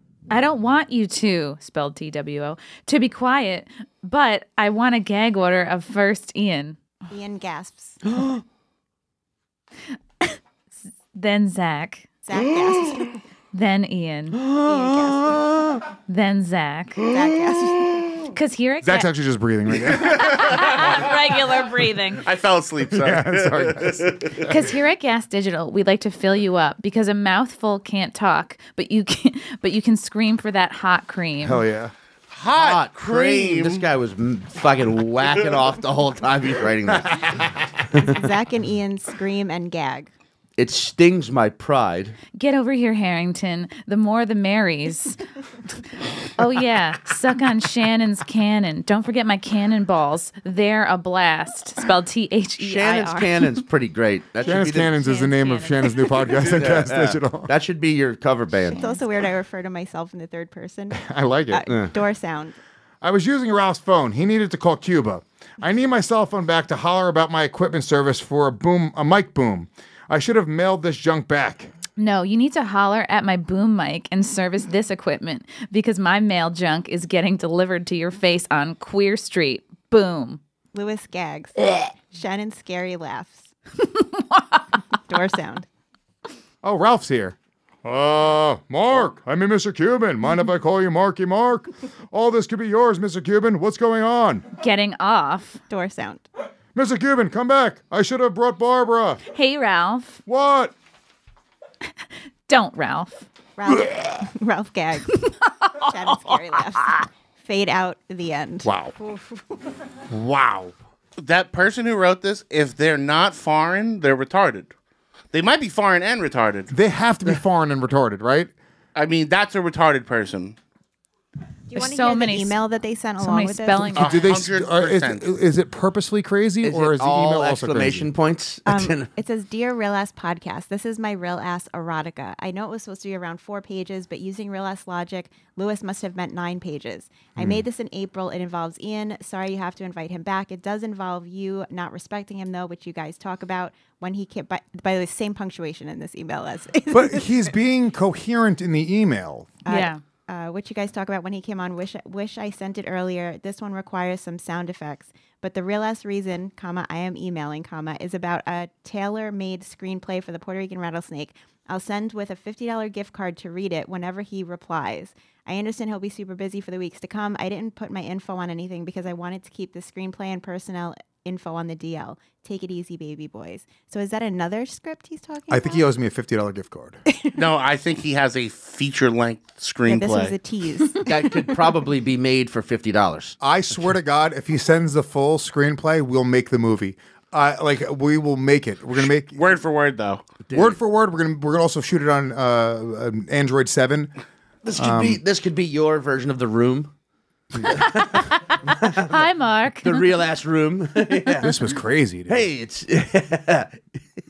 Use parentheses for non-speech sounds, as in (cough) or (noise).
I don't want you to, spelled T W O, to be quiet, but I want a gag order of first Ian, Ian gasps. (gasps) then Zac, Zac gasps. then Ian, Ian gasps. then Zac. (gasps) Zac gasps. Because here at Zac's Ga- actually just breathing right now. (laughs) regular breathing. I fell asleep. Sorry. Sorry, (laughs) guys. Because here at Gas Digital, we like to fill you up because a mouthful can't talk, but you can, (laughs) but you can scream for that hot cream. Hell yeah. Hot, Hot cream. This guy was m- fucking whacking off the whole time he's writing this. Zac and Ian scream and gag. It stings my pride. Get over here, Harrington. The more the merries. (laughs) oh yeah, suck on Shannon's cannon. Don't forget my cannonballs. They're a blast. Spelled T H E I Shannon's R. Cannon's pretty great. That Shannon's should be the- Cannons is the name of Shannon's Shannon's new podcast (laughs) on Cast Yeah. Digital. That should be your cover band. It's also weird I refer to myself in the third person. (laughs) I like it. Uh, door sound. I was using Ralph's phone. He needed to call Cuba. I need my cell phone back to holler about my equipment service for a boom, a mic boom. I should have mailed this junk back. No, you need to holler at my boom mic and service this equipment because my mail junk is getting delivered to your face on Queer Street. Boom. Lewis gags. Shannon scary laughs. door sound. Oh, Ralph's here. Uh, Mark, I'm in Mr. Cuban. Mind if I call you Marky Mark? All this could be yours, Mr. Cuban. What's going on? Getting off. Door sound. Mr. Cuban, come back. I should have brought Barbara. Hey, Ralph. What? (laughs) Don't, Ralph. Ralph, (laughs) Ralph gags. (laughs) Shannon scary laughs. Fade out. The end. Wow. wow. that person who wrote this, if they're not foreign, they're retarded. They might be foreign and retarded. They have to be foreign and retarded, right? I mean, that's a retarded person. Do you want to so hear many the email that they sent so along many with spelling- this? A Do they? hundred Are, is, is it purposely crazy, Is or it is the email also exclamation crazy? points? (laughs) Um, it says, "Dear Real Ass Podcast, this is my Real Ass erotica. I know it was supposed to be around four pages, but using Real Ass logic, Lewis must have meant nine pages. I Hmm. made this in April. It involves Ian. Sorry, you have to invite him back. It does involve you not respecting him, though, which you guys talk about when he came. By, by the way, same punctuation in this email as (laughs) But he's being coherent in the email. yeah. Uh, what you guys talk about when he came on. Wish wish I sent it earlier. This one requires some sound effects. But the real last reason, comma, I am emailing, comma, is about a tailor-made screenplay for the Puerto Rican rattlesnake. I'll send with a $50 gift card to read it whenever he replies. I understand he'll be super busy for the weeks to come. I didn't put my info on anything because I wanted to keep the screenplay and personnel info on the DL. Take it easy, baby boys. So is that another script he's talking I think he owes me a fifty dollar gift card. (laughs) No, I think he has a feature length Yeah, screenplay. this was a tease. (laughs) that could probably be made for fifty dollars. I swear to God, if he sends the full screenplay, we'll make the movie. Uh, like we will make it. We're gonna make word for word, though. word for word. We're gonna we're gonna also shoot it on uh, Android seven. This could Um, be this could be your version of the room, (laughs) Hi, Mark. the real ass room. (laughs) This was crazy. Dude. hey, it's